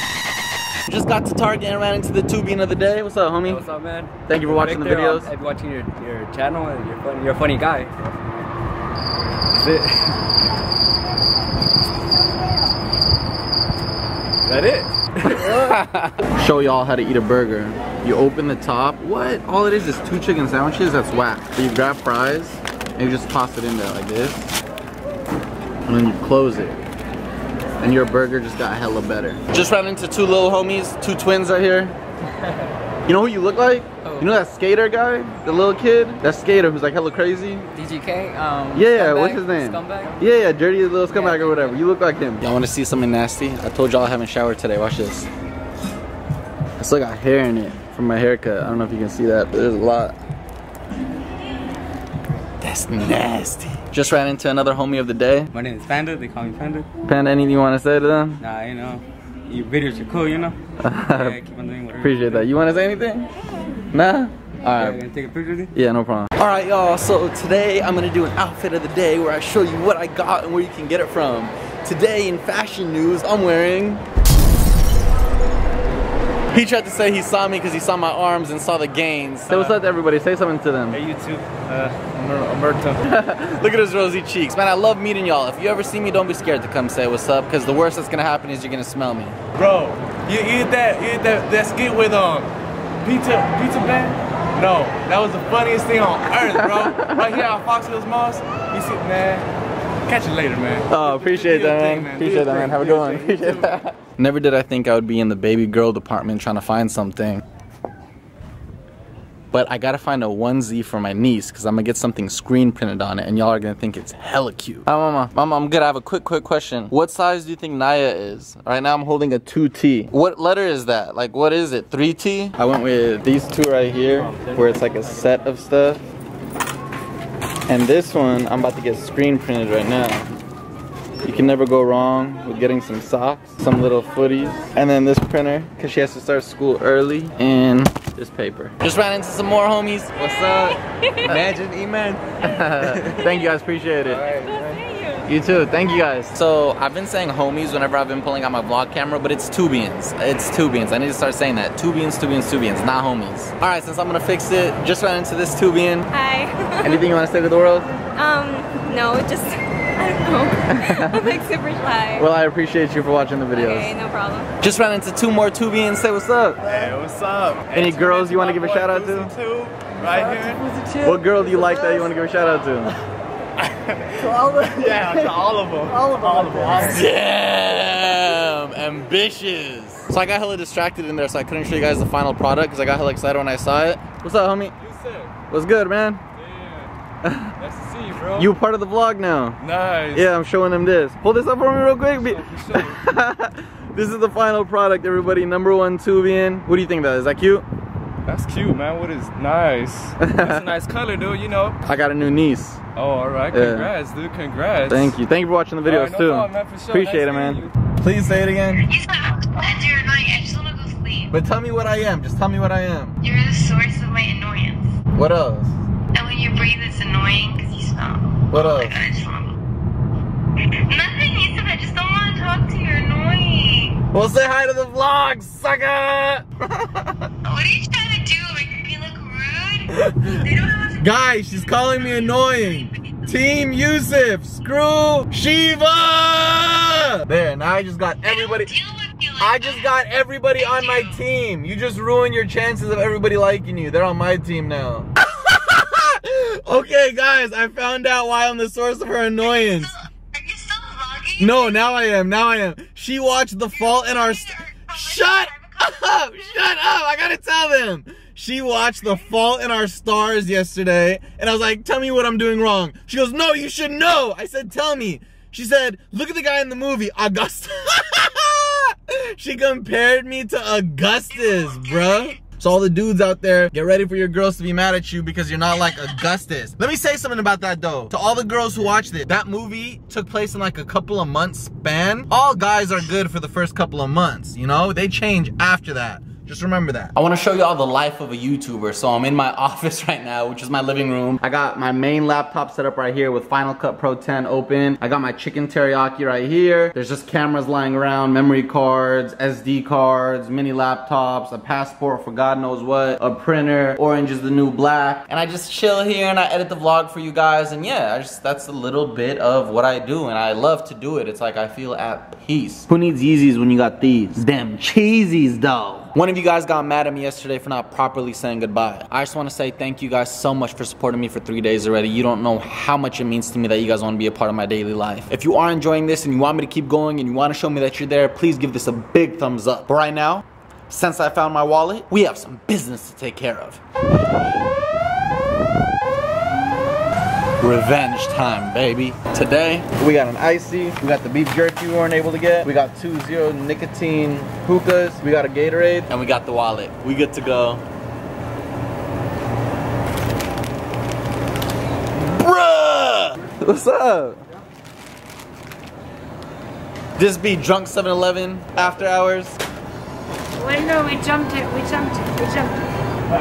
Just got to Target and ran into the tubian of the day. What's up, homie? What's up, man? Thank you for watching the Right there, videos. I've been watching your, your channel. and You're funny. You're a funny guy. Is it. Is that it? Show y'all how to eat a burger. You open the top. What? All it is is two chicken sandwiches. That's whack. So you grab fries and you just toss it in there like this. And then you close it. And your burger just got hella better. Just ran into two little homies, two twins right here. You know who you look like? You know that skater guy? The little kid? That skater who's like hella crazy? DGK. Um, Yeah, yeah, scumbag? what's his name? Scumbag. Yeah, yeah, dirty little scumbag or whatever. You look like him. Y'all want to see something nasty? I told y'all I haven't showered today. Watch this. I still got hair in it from my haircut. I don't know if you can see that, but there's a lot. That's nasty. Just ran into another homie of the day. My name is Panda. They call me Panda. Panda, anything you want to say to them? Nah, you know, your videos are cool. You know. yeah, keep on doing whatever. Appreciate that. You want to say anything? Nah? Yeah, Alright. gonna take a picture of you. Yeah, no problem. All right, y'all. So today I'm gonna do an outfit of the day where I show you what I got and where you can get it from. Today in fashion news, I'm wearing. He tried to say he saw me because he saw my arms and saw the gains. Say what's up to everybody. Say something to them. Hey, YouTube. Uh, Umberto. Look at his rosy cheeks. Man, I love meeting y'all. If you ever see me, don't be scared to come say what's up because the worst that's gonna happen is you're gonna smell me. Bro, you eat that, you eat that, that skit with um, pizza, pizza man? No, that was the funniest thing on earth, bro. right here at Fox Hills Mall. You see, man. Catch you later, man. Oh, appreciate Do your that, thing, man. man. Appreciate that, man. Have a good one. Appreciate that. Never did I think I would be in the baby girl department trying to find something. But I gotta find a onesie for my niece because I'm gonna get something screen printed on it and y'all are gonna think it's hella cute. Hi, mama. Mama, I'm good. I have a quick, quick question. What size do you think Naya is? Right now I'm holding a 2T. What letter is that? Like, what is it? 3T? I went with these two right here where it's like a set of stuff. And this one, I'm about to get screen printed right now. You can never go wrong with getting some socks, some little footies, and then this printer, because she has to start school early, and this paper. Just ran into some more homies. What's up? Imagine, E-Man. Thank you guys, appreciate it. You too, thank you guys. So I've been saying homies whenever I've been pulling out my vlog camera, but it's Tubians. It's Tubians. I need to start saying that. Tubians, Tubians, Tubians, not homies. All right, since I'm gonna fix it, just ran into this Tubian. Hi. Anything you wanna say to the world? um, no, just I don't know. I'm like super shy. Well, I appreciate you for watching the videos. okay, no problem. Just ran into two more Tubians. Say what's up. Hey, what's up? Any Hey, girls you wanna give a shout out to? Boozy right here. What girl do you like that you want to give a shout out to? Yeah, to all of them. All of them. All of them. Damn, ambitious. So I got hella distracted in there, so I couldn't show you guys the final product because I got hella excited when I saw it. What's up, homie? You said, What's good, man? Damn. Nice to see you, bro. You part of the vlog now. Nice. Yeah, I'm showing them this. Pull this up for me real quick. Be- this is the final product, everybody. Number one Tubian. What do you think of that? Is that cute? That's cute, man. What is nice? That's a nice color, dude. You know. I got a new niece. Oh, all right. Yeah. Congrats, dude. Congrats. Thank you. Thank you for watching the All videos right, no too. problem, man, for sure. Appreciate it, man. meeting Please say it again. You stop. You're annoying. I just want to go sleep. But tell me what I am. Just tell me what I am. You're the source of my annoyance. What else? And when you breathe, it's annoying because you smell. What Oh else? god, I just want. Nothing, Yousef. I just don't want to talk to you. You're annoying. Well, say hi to the vlog, sucker. What are you trying to do? Make me look rude? They don't have a. Guys, she's calling me annoying. Team Yousef, screw Shiva. There, now I just got everybody. like I just got everybody on my team. You just ruined your chances of everybody liking you. They're on my team now. Okay, guys, I found out why I'm the source of her annoyance. Are you still vlogging? No, now I am. Now I am. She watched The Fault in Our. Shut up! Shut up! I gotta tell them. She watched The Fault in Our Stars yesterday, and I was like, "Tell me what I'm doing wrong." She goes, "No, you should know." I said, "Tell me." She said, "Look at the guy in the movie, Augustus." she compared me to Augustus, bruh. So all the dudes out there, get ready for your girls to be mad at you because you're not like Augustus. Let me say something about that though. To all the girls who watched it, that movie took place in like a couple of months span. All guys are good for the first couple of months, you know? They change after that. Just remember that. I want to show y'all the life of a YouTuber. So I'm in my office right now, which is my living room. I got my main laptop set up right here with Final Cut Pro 10 open. I got my chicken teriyaki right here. There's just cameras lying around, memory cards, SD cards, mini laptops, a passport for God knows what, a printer, orange is the new black. And I just chill here and I edit the vlog for you guys. And yeah, just that's a little bit of what I do. And I love to do it. It's like I feel at peace. Who needs Yeezys when you got these? Damn cheesies though. One of you guys got mad at me yesterday for not properly saying goodbye. I just want to say thank you guys so much for supporting me for three days already. You don't know how much it means to me that you guys want to be a part of my daily life. If you are enjoying this and you want me to keep going and you want to show me that you're there, please give this a big thumbs up. But right now, since I found my wallet, we have some business to take care of. Revenge time, baby. Today, we got an icy, we got the beef jerky we weren't able to get, we got two zero nicotine hookahs, we got a Gatorade, and we got the wallet. We good to go. Bruh! What's up? This be drunk 7-Eleven after hours. Wait, no, we jumped it. We jumped it. We jumped it.